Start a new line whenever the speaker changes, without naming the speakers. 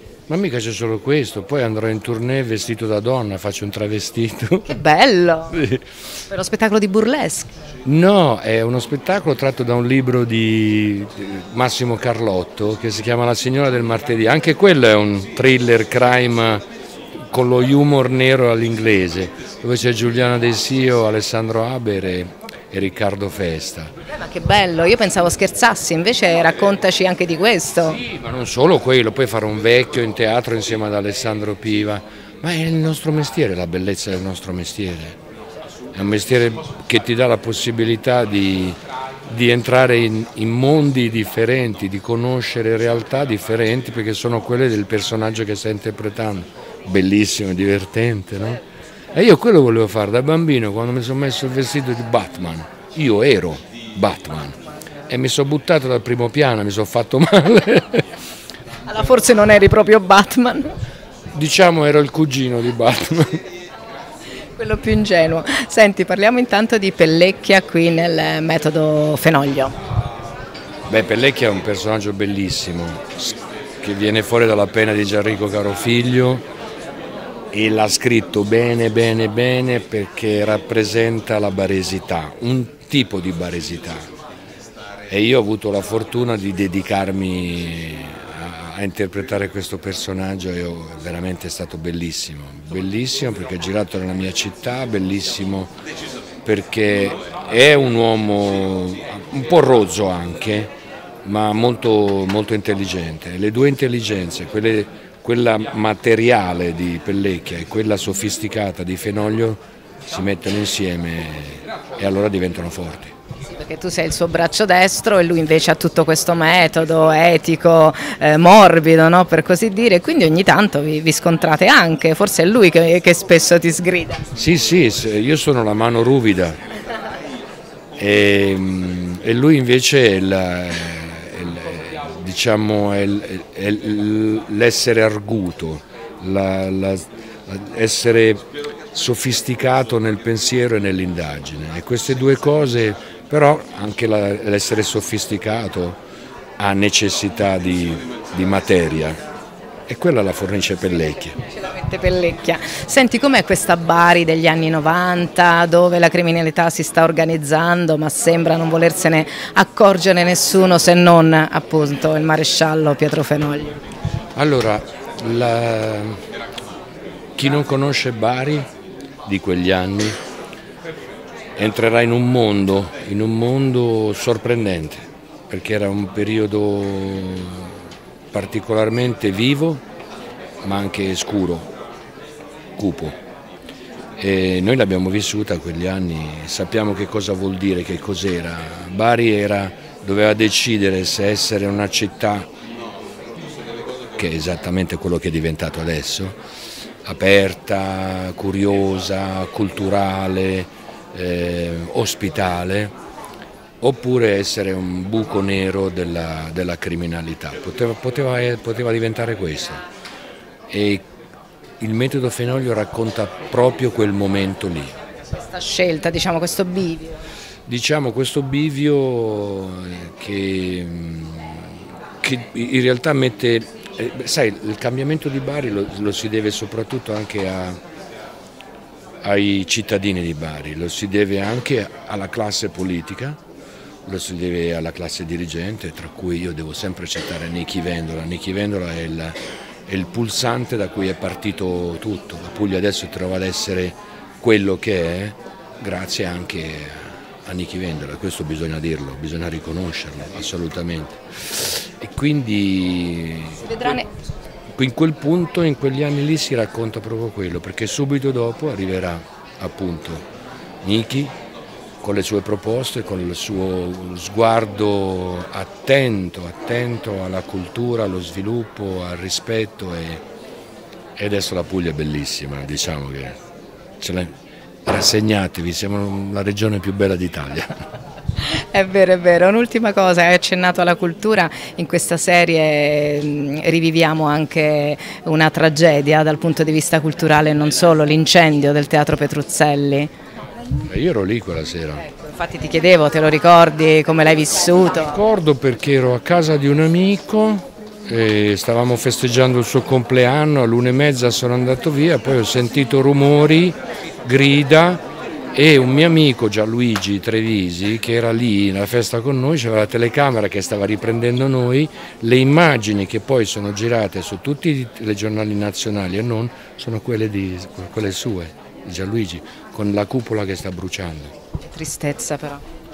Ma mica c'è solo questo, poi andrò in tournée vestito da donna, faccio un travestito.
Che bello!
Sì.
Per lo spettacolo di burlesque.
No, è uno spettacolo tratto da un libro di Massimo Carlotto che si chiama La signora del martedì. Anche quello è un thriller crime con lo humor nero all'inglese, dove c'è Giuliana Del Sio, Alessandro Aber e, e Riccardo Festa.
Eh, ma che bello, io pensavo scherzassi, invece raccontaci anche di questo.
Sì, ma non solo quello, poi fare un vecchio in teatro insieme ad Alessandro Piva, ma è il nostro mestiere, la bellezza del nostro mestiere. È un mestiere che ti dà la possibilità di, di entrare in, in, mondi differenti, di conoscere realtà differenti perché sono quelle del personaggio che stai interpretando. Bellissimo, divertente, no? E io quello volevo fare da bambino quando mi sono messo il vestito di Batman. Io ero Batman e mi sono buttato dal primo piano, mi sono fatto male.
Allora forse non eri proprio Batman.
Diciamo ero il cugino di Batman.
Quello più ingenuo. Senti, parliamo intanto di Pellecchia qui nel metodo Fenoglio.
Beh, Pellecchia è un personaggio bellissimo che viene fuori dalla pena di Gianrico Carofiglio e l'ha scritto bene bene bene perché rappresenta la baresità, un tipo di baresità e io ho avuto la fortuna di dedicarmi a, interpretare questo personaggio e veramente è stato bellissimo, bellissimo perché è girato nella mia città, bellissimo perché è un uomo un po' rozzo anche, ma molto, molto intelligente. Le due intelligenze, quelle quella materiale di Pellecchia e quella sofisticata di Fenoglio si mettono insieme e allora diventano forti.
Sì, perché tu sei il suo braccio destro e lui invece ha tutto questo metodo etico, eh, morbido, no? per così dire, quindi ogni tanto vi, vi scontrate anche, forse è lui che, che, spesso ti sgrida.
Sì, sì, io sono la mano ruvida e, e lui invece è la diciamo, è, l'essere arguto, la, la, essere sofisticato nel pensiero e nell'indagine. E queste due cose, però anche l'essere sofisticato ha necessità di, di materia e quella la fornisce Pellecchia.
Mette Pellecchia. Senti com'è questa Bari degli anni 90 dove la criminalità si sta organizzando ma sembra non volersene accorgere nessuno se non appunto il maresciallo Pietro Fenoglio?
Allora, la... chi non conosce Bari di quegli anni entrerà in un mondo, in un mondo sorprendente perché era un periodo particolarmente vivo ma anche scuro, cupo. E noi l'abbiamo vissuta quegli anni, sappiamo che cosa vuol dire, che cos'era. Bari era, doveva decidere se essere una città, che è esattamente quello che è diventato adesso, aperta, curiosa, culturale, eh, ospitale, oppure essere un buco nero della, della criminalità. Poteva, poteva, poteva, diventare questo. E il metodo Fenoglio racconta proprio quel momento lì.
Questa scelta, diciamo, questo bivio.
Diciamo questo bivio che, che in realtà mette, eh, sai, il cambiamento di Bari lo, lo si deve soprattutto anche a, ai cittadini di Bari, lo si deve anche alla classe politica lo si deve alla classe dirigente, tra cui io devo sempre citare Nichi Vendola. Nichi Vendola è il, è il pulsante da cui è partito tutto. La Puglia adesso trova ad essere quello che è grazie anche a Nichi Vendola, questo bisogna dirlo, bisogna riconoscerlo assolutamente. E quindi in quel punto, in quegli anni lì si racconta proprio quello, perché subito dopo arriverà appunto Nichi con le sue proposte, con il suo sguardo attento, attento alla cultura, allo sviluppo, al rispetto e, e adesso la Puglia è bellissima, diciamo che ce rassegnatevi, siamo la regione più bella d'Italia.
È vero, è vero. Un'ultima cosa, hai accennato alla cultura, in questa serie mm, riviviamo anche una tragedia dal punto di vista culturale, non solo l'incendio del Teatro Petruzzelli.
Io ero lì quella sera.
Ecco, infatti ti chiedevo, te lo ricordi, come l'hai vissuto?
Ricordo perché ero a casa di un amico stavamo festeggiando il suo compleanno, all'una e mezza sono andato via, poi ho sentito rumori, grida e un mio amico Gianluigi Trevisi che era lì nella festa con noi, c'era la telecamera che stava riprendendo noi, le immagini che poi sono girate su tutti i giornali nazionali e non sono quelle, di, quelle sue, Gianluigi, con la cupola che sta bruciando.
Che tristezza però.